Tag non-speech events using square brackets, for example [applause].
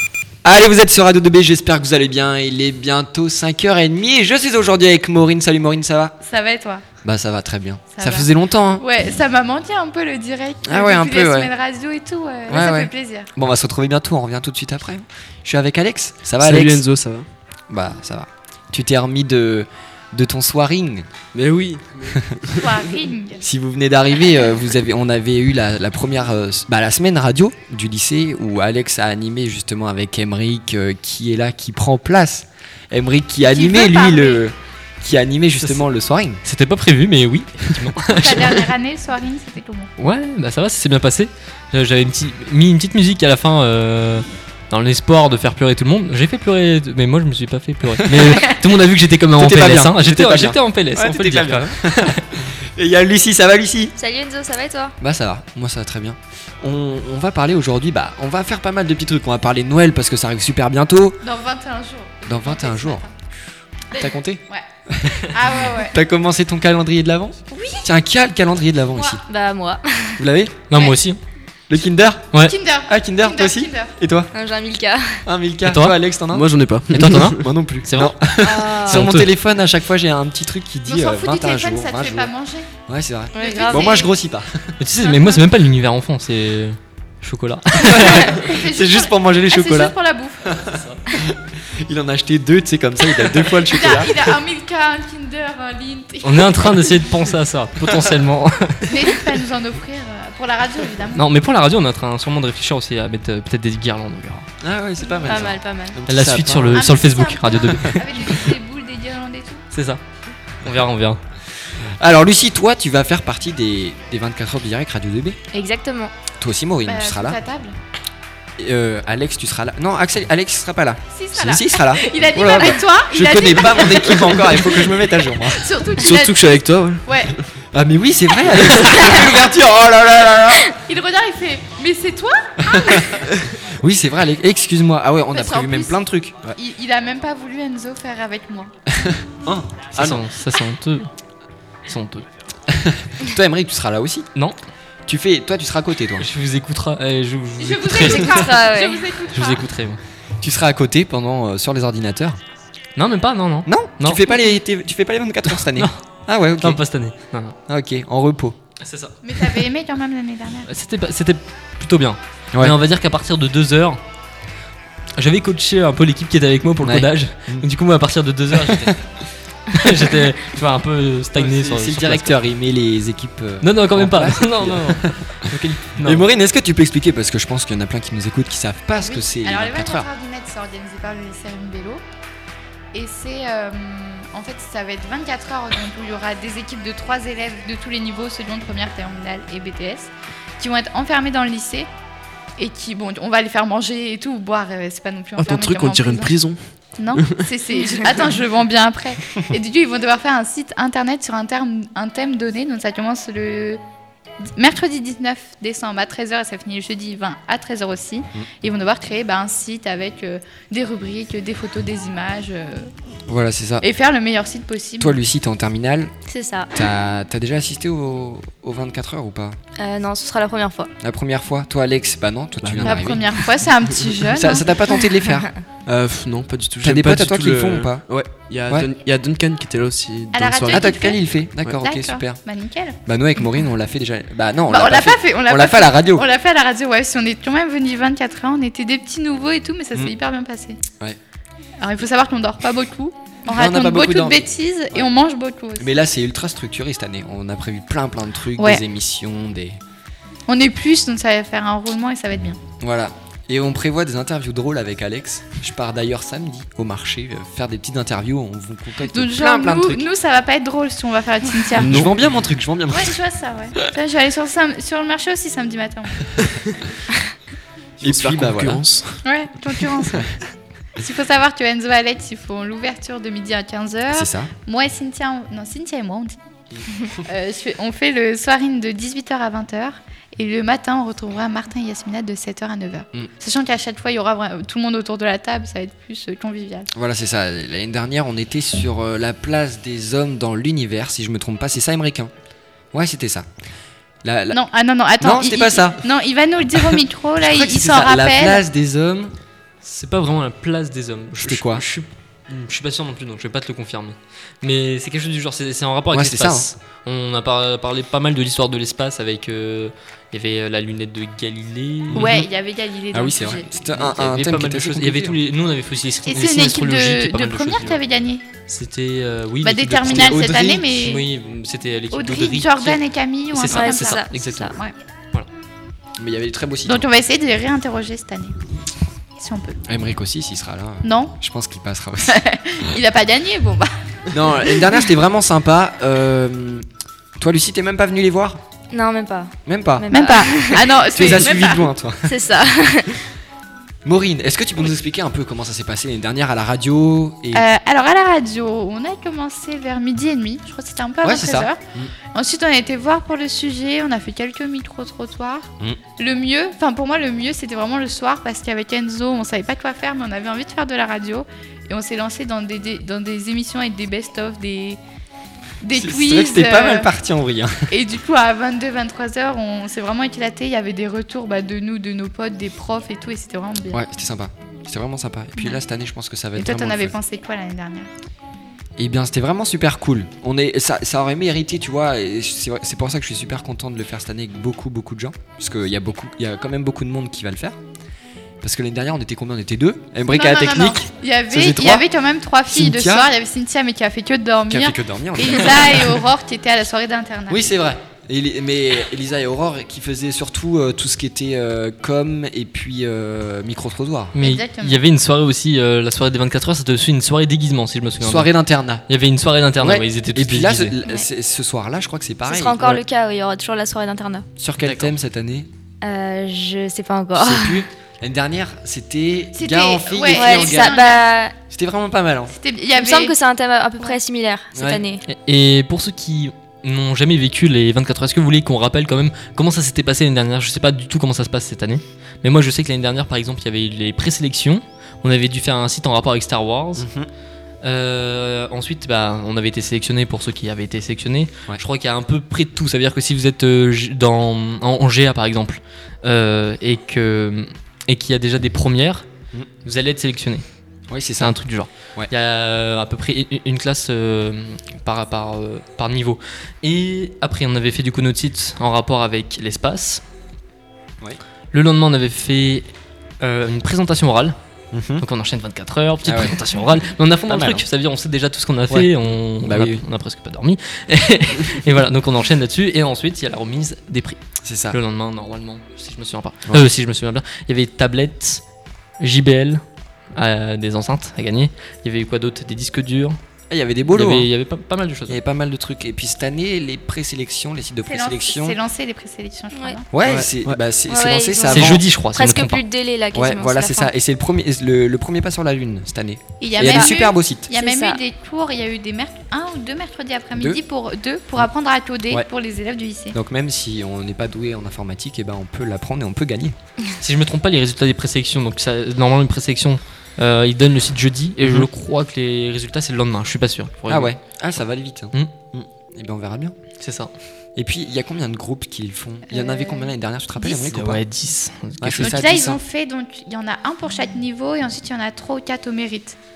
Allez, vous êtes sur Radio 2B, j'espère que vous allez bien. Il est bientôt 5h30 et je suis aujourd'hui avec Maureen. Salut Maureen, ça va Ça va et toi Bah ça va très bien. Ça ça va. faisait longtemps. Hein. Ouais, ça m'a manqué un peu le direct. Ah ouais, un depuis les peu, ouais. semaines radio et tout, euh, là, Ouais, ça ouais. fait [laughs] plaisir. Bon, on va se retrouver bientôt, on revient tout de suite après. Je suis avec Alex. Ça va Salut Alex Enzo, ça va Bah ça va. Tu t'es remis de, de ton soiring. Mais oui Trois rings. Si vous venez d'arriver, euh, vous avez, on avait eu la, la première, euh, s- bah, la semaine radio du lycée où Alex a animé justement avec Emric euh, qui est là, qui prend place. Emric qui a Qui animé veut lui parler. le, qui a animé justement le soiring. C'était pas prévu, mais oui. Ta dernière année, soirée, c'était comment Ouais, bah ça va, ça s'est bien passé. Euh, J'avais une petite- mis une petite musique à la fin euh, dans l'espoir de faire pleurer tout le monde. J'ai fait pleurer, mais moi je me suis pas fait [laughs] pleurer. Mais tout le monde a vu que j'étais comme en T'étais pas PLS. bien, hein. J'étais t'étais pas bien. j'étais en PLS, Ouais, on peut le t'étais dire. pas quand même. Et il y a Lucie, ça va Lucie Salut Enzo, ça va et toi Bah ça va, moi ça va très bien. On, on va parler aujourd'hui, bah on va faire pas mal de petits trucs. On va parler de Noël parce que ça arrive super bientôt, Dans 21 jours. dans 21 jours. T'as compté Ah ouais, [laughs] ouais. T'as commencé ton calendrier de l'avant Oui. Tiens, qui a le calendrier de l'avant ici Bah moi. Vous l'avez Non, moi [laughs] aussi. Le Kinder Ouais. Kinder. Ah Kinder, toi aussi Kinder. Et toi Ah, J'ai un 1000K. 1000K. Et toi Alex, t'en as un Hein Moi j'en ai pas. Et toi, t'en as un Moi [laughs] non plus. C'est vrai. Ah, Sur mon honteux. téléphone, à chaque fois, j'ai un petit truc qui On dit s'en euh, fout du 21 téléphone, jours, ça te 20 fait jours. pas manger. Ouais, c'est vrai. Ouais, grave. Bon, moi, je grossis pas. Mais tu sais, mais moi c'est même pas l'univers enfant, c'est chocolat. [laughs] C'est juste pour manger les Ah, C'est chocolats. juste pour la [laughs] bouffe. Il en a acheté deux, tu sais, comme ça, il a deux fois le Il a, chocolat. il a un Milka, un Kinder, un Lint. On est en train d'essayer de penser à ça, [laughs] potentiellement. [laughs] N'hésite pas à nous en offrir euh, pour la radio, évidemment. Non, mais pour la radio, on est en train sûrement de réfléchir aussi à mettre euh, peut-être des guirlandes. on verra. Ah ouais, c'est pas mal. pas ça. mal, pas mal. Un petit La sapin. suite sur le, Ah, sur le mais c'est Facebook, ça, Radio [laughs] [laughs] 2 Avec des, des boules, des guirlandes et tout. C'est ça. On verra, on verra. Alors, Lucie, toi, tu vas faire partie des, des 24 heures de direct Radio 2B. Exactement. Toi aussi, Maureen, Bah, tu seras toute là. la table. Euh, Alex, tu seras là. Non, Axel, Alex sera pas là. Si, ça là. Si, il sera là. [laughs] Il a dit Oh là même là. avec toi. Je il a connais dit pas mon équipe encore, il faut que je me mette à jour, moi. surtout qu'il a Surtout que je suis avec toi, ouais. Ouais, Ah, mais oui, [laughs] c'est vrai, Alex. L'ouverture, oh là là là là. il regarde, il fait Mais c'est toi Oui, c'est vrai, Alex. Excuse-moi. Ah ouais, on a Parce qu'en prévu même plus- plein de trucs. Ouais. il, il a même pas voulu Enzo faire avec moi. Ça, Ah c'est ça c'est honteux. C'est honteux. Toi, Emery, tu seras là aussi. Non, Tu fais, toi, tu seras à côté, toi. je vous écouterai. euh, je, vous Je vous écouterai. écoutera. écoutera, Je ouais. vous écoutera. [laughs] Ah Je vous écouterai. moi. Tu seras à côté pendant euh, sur les ordinateurs. Non, même pas, non, non. Non, Non. Tu fais pas les, t'es- tu fais pas les 24 heures cette année. Non. Ah ouais, ok. Non, pas cette année. Non, non. Ah, ok, en repos. C'est ça. Mais t'avais aimé quand même l'année dernière. C'était pas- c'était plutôt bien. Ouais. Mais on va dire qu'à partir de 2 heures, j'avais coaché un peu l'équipe qui était avec moi pour le Ouais. codage. Mm. Donc, du coup, moi, à partir de 2 heures, [laughs] j'étais- j'étais tu vois, un peu stagné C'est sur c'est le sur place, directeur, il met les équipes. euh, quoi. Non, non, quand en même pas. [laughs] place. Non, non, non. [laughs] Donc, il- non. Et Maureen, est-ce que tu peux expliquer parce que je pense qu'il y en a plein qui nous écoutent qui savent pas ce que c'est Alors, les 24 24 heures. heures du net, c'est organisé par le CRM Bello. Et c'est. euh, en fait, ça va être 24 heures donc, où il y aura des équipes de 3 élèves de tous les niveaux, seconde, première, terminale et BTS, qui vont être enfermés dans le lycée. Et qui, bon, on va les faire manger et tout, boire, euh, c'est pas non plus Ah, ton enfermé truc, comme on en dirait une prison. prison. Non, c'est, c'est- [laughs] je- Attends, je le vends bien après. Et du coup, ils vont devoir faire un site internet sur un, terme, un thème donné. Donc, ça commence le di- mercredi 19 décembre à 13h et ça finit le jeudi 20 à 13h aussi. Ils vont devoir créer bah, un site avec euh, des rubriques, des photos, des images euh, Voilà, c'est ça. et faire le meilleur site possible. Toi, Lucie, t'es en terminale. C'est ça. T'as as déjà assisté aux au 24 heures ou pas Euh, non, ce sera la première fois. La première fois. Toi, Alex, bah non, toi, tu viens La d'arriver. première fois, c'est un petit jeune. [laughs] Ça hein. ça t'a pas tenté de [laughs] les faire Euh, pff, non, pas du tout. T'as J'aime des pas potes à du toi tout qui le le- font ou pas Ouais, il y, a Ouais. Dun- il y a Duncan qui était là À aussi dans la la radio, soirée. Ah, t'as tu le fais il le fait D'accord, ok, D'accord. super. Bah, nickel. Bah nous avec Maureen on l'a fait déjà. Bah non on Bah, l'a pas fait. on On l'a fait à la radio. On l'a fait à la radio, ouais. Si on est quand même venu 24 heures, on était des petits nouveaux et tout, mais ça s'est Mm. hyper bien passé. Ouais. Alors il faut savoir qu'on dort pas beaucoup, on Non, on n'a raconte pas beaucoup beaucoup, de dormi. bêtises et on mange beaucoup aussi. Mais là c'est ultra structuré cette année. On a prévu plein plein de trucs, Ouais. des émissions, des On est plus, donc ça va faire un roulement et ça va être bien. voilà. Et on prévoit des interviews drôles avec Alex. Je pars d'ailleurs samedi au marché euh, faire des petites interviews. On vous contacte Donc plein genre plein de nous, trucs. nous ça va pas être drôle si on va faire la cimetière. Je vends bien mon truc, je vends bien. Mon... Ouais, je vois ça, ouais. Ça, je vais aller sur le, sam- sur le marché aussi samedi matin. Et puis bah voilà. concurrence. Ouais, [laughs] concurrence. ouais. Il faut savoir que Enzo et Alex, ils font l'ouverture de midi à 15h. C'est ça. [laughs] Moi et Cynthia, on- non, Cynthia et moi, on dit. Euh, je fais- on fait le soirine de 18h à 20h. Et le matin, on retrouvera Martin et Yasmina de 7h à 9h. Mm. Sachant qu'à chaque fois, il y aura vra- euh, tout le monde autour de la table, ça va être plus euh, convivial. Voilà, c'est ça. L'année dernière, on était sur euh, la place des hommes dans l'univers, si je me trompe pas, c'est ça, Emmerich, hein Ouais, c'était ça. La, la- Non, ah non, non, attends. Non, c'était il- pas il- ça. Non, il va nous le dire au micro, là, je crois il, que il c'était s'en ça, La rappelle. place des hommes. C'est pas vraiment la place des hommes. Je- C'était je- quoi je, suis- hmm, je suis pas sûr non plus, donc je vais pas te le confirmer. Mais c'est quelque chose du genre, c'est c'est en rapport Ouais, hein. avec c'est l'espace. On a par- parlé pas mal de l'histoire de l'espace avec. euh, Il y avait euh, la lunette de Galilée. Ouais, il y avait Galilée dans Ah le oui, c'est sujet. vrai. C'était Il y un, un avait thème pas qui mal était de assez choses. Il y avait tous compliqué. hein. les. Nous, on avait fait aussi les Et c'est une équipe de, de première qui qui avait gagné. C'était. euh, oui. Bah, des l'équipe de- terminales c'était cette Audrey. année, mais- Oui, c'était euh, l'équipe Audrey, d'Audrey. Jordan et Camille, ou un C'est truc ça, comme c'est ça. ça, exactement. Ouais. Mais il y avait des très beaux sites. Donc on va essayer de les réinterroger cette année. Si on peut. Emmerich aussi, s'il sera là. Non, Je pense qu'il passera aussi. [laughs] il a pas gagné, bon bah. non, l'année dernière, c'était vraiment sympa. Euh, toi, Lucie, t'es même pas venue les voir Non, même pas. Même pas. Même, Même pas. [laughs] pas. Ah non, tu les c'est as même suivis pas. de loin, toi. C'est ça. Maureen, est-ce que tu peux nous expliquer un peu comment ça s'est passé l'année dernière à la radio et... Euh, alors à la radio, on a commencé vers midi et demi, je crois que c'était un peu avant Ouais, c'est ça. Mm. 13h. Ensuite on a été voir pour le sujet, on a fait quelques micro-trottoirs. Mm. Le mieux, enfin pour moi le mieux c'était vraiment le soir parce qu'avec Enzo on savait pas quoi faire mais on avait envie de faire de la radio et on s'est lancé dans des, des- dans des émissions avec des best-of, des, des C'est- quiz. C'est vrai que c'était pas euh, mal parti en vrai. hein. Et du coup, à 22-23h, on s'est vraiment éclaté. Il y avait des retours bah, de nous, de nos potes, des profs et tout, et c'était vraiment bien. Ouais, c'était sympa. C'était vraiment sympa. Et puis là, cette année, je pense que ça va et être toi, vraiment t'en le avais fun. pensé quoi l'année dernière Eh bien, c'était vraiment super cool. On est, ça, ça aurait mérité, tu vois. et C'est c'est pour ça que je suis super content de le faire cette année avec beaucoup, beaucoup de gens. Parce qu'il y, a beaucoup- il y a quand même beaucoup de monde qui va le faire. Parce que l'année dernière, on était combien On était deux. Embrick à Non, la non, non, non. technique, Il y avait, faisait il y trois. avait quand même trois filles de Cynthia. soir. Il y avait Cynthia, mais qui a fait que qui a dormir. fait que dormir. on est d'accord. Elisa et Aurore qui étaient à la soirée d'internat. Oui, c'est vrai. Eli- mais Elisa et Aurore qui faisaient surtout euh, tout ce qui était euh, com et puis euh, micro-trottoir. Mais Exactement. il y avait une soirée aussi, euh, la soirée des 24 heures, c'était aussi une soirée déguisement, si je me souviens. bien. Soirée d'internat. Il y avait une soirée d'internat, Ouais. ouais, ils étaient tous Et puis là, ce, déguisés. l- c'est- ce soir-là, je crois que c'est Ce pareil. sera encore Ouais. le cas, oui, il y aura toujours la soirée d'internat. Sur quel D'accord. thème cette année Euh, je sais pas Je encore. sais plus. L'année dernière, c'était C'était- gars en fille, ouais, et filles Ouais, en c'est gars. ça, bah, C'était vraiment pas mal. hein. C'était- Il y il avait... me semble que c'est un thème à à peu près Ouais. similaire cette Ouais. Ah, année. Et pour ceux qui n'ont jamais vécu les 24 heures, est-ce que vous voulez qu'on rappelle quand même comment ça s'était passé l'année dernière Je sais pas du tout comment ça se passe cette année, mais moi je sais que l'année dernière, par exemple, il y avait eu les présélections. On avait dû faire un site en rapport avec Star Wars. Mhm. Euh, ensuite, bah, on avait été sélectionné pour ceux qui avaient été sélectionnés. Ouais. Je crois qu'il y a un peu près de tout. Ça veut dire que si vous êtes euh, G- dans, en, en GA par exemple euh, et que et qu'il y a déjà des premières, Mhm. vous allez être sélectionné. Oui, c'est C'est ça. un truc du genre. Il Ouais. y a euh, à peu près une- une classe euh, par, par, euh, par niveau. Et après, on avait fait du coup notre site en rapport avec l'espace. Ouais. Le lendemain, on avait fait euh, une présentation orale. Mhm. Donc on enchaîne 24 heures, petite Ah ouais. présentation orale. Mais on a fond Pas dans le mal, hein. truc, ça veut dire on sait déjà tout ce qu'on a Ouais. fait, on, Bah on a, oui, oui. on a presque pas dormi. [laughs] et, voilà, donc on enchaîne là-dessus. Et ensuite, il y a la remise des prix. C'est ça. Le lendemain, normalement, si je me souviens pas. Ouais. Euh, si je me souviens bien, il y avait tablette, JBL, euh, des enceintes à gagner. Il y avait eu quoi d'autre Des disques durs. Ah, Il y avait des Il y bolos. hein. avait, Il il y avait pas, pas mal de choses. y avait pas mal de trucs. Et puis cette année, les présélections, les sites de C'est lancé, présélection. c'est lancé, les présélections, je crois. Ouais. non Ouais, Ouais. c'est Ouais. bah, c'est- Ouais, c'est ouais, lancé, ils c'est ont- C'est avant. jeudi, je crois. si je me Presque trompe pas. plus de délai là, quasiment. Ouais, voilà, la c'est fin. ça. Et c'est le premier, le, le premier pas sur la lune cette année. Et Et Il y a des même eu- super beaux sites. Il y a C'est même ça. eu des cours, il y a eu des merc- un ou deux mercredis après-midi pour deux pour apprendre à coder Ouais. pour les élèves du lycée. Donc même si on n'est pas doué en informatique, et ben on peut l'apprendre et on peut gagner. Si je me trompe pas, les résultats des présélections. Donc ça- normalement, une présélection, euh, ils donnent le site jeudi. Et je Mhm. crois que les résultats, c'est le lendemain. Je suis pas sûr. Faudrait Ah que- ouais. Ah ça va aller vite. hein. Hmm. Mm. Et ben on verra bien. C'est ça. Et puis il y a combien de groupes qui le font Il y en avait Euh, combien l'année dernière Tu te rappelles dix. Emmerich, ou pas Ouais, 10. Ouais, c'est Donc ça, là, dix, ils hein. ont fait, donc il y en a un pour chaque niveau et ensuite il y en a trois ou quatre au mérite.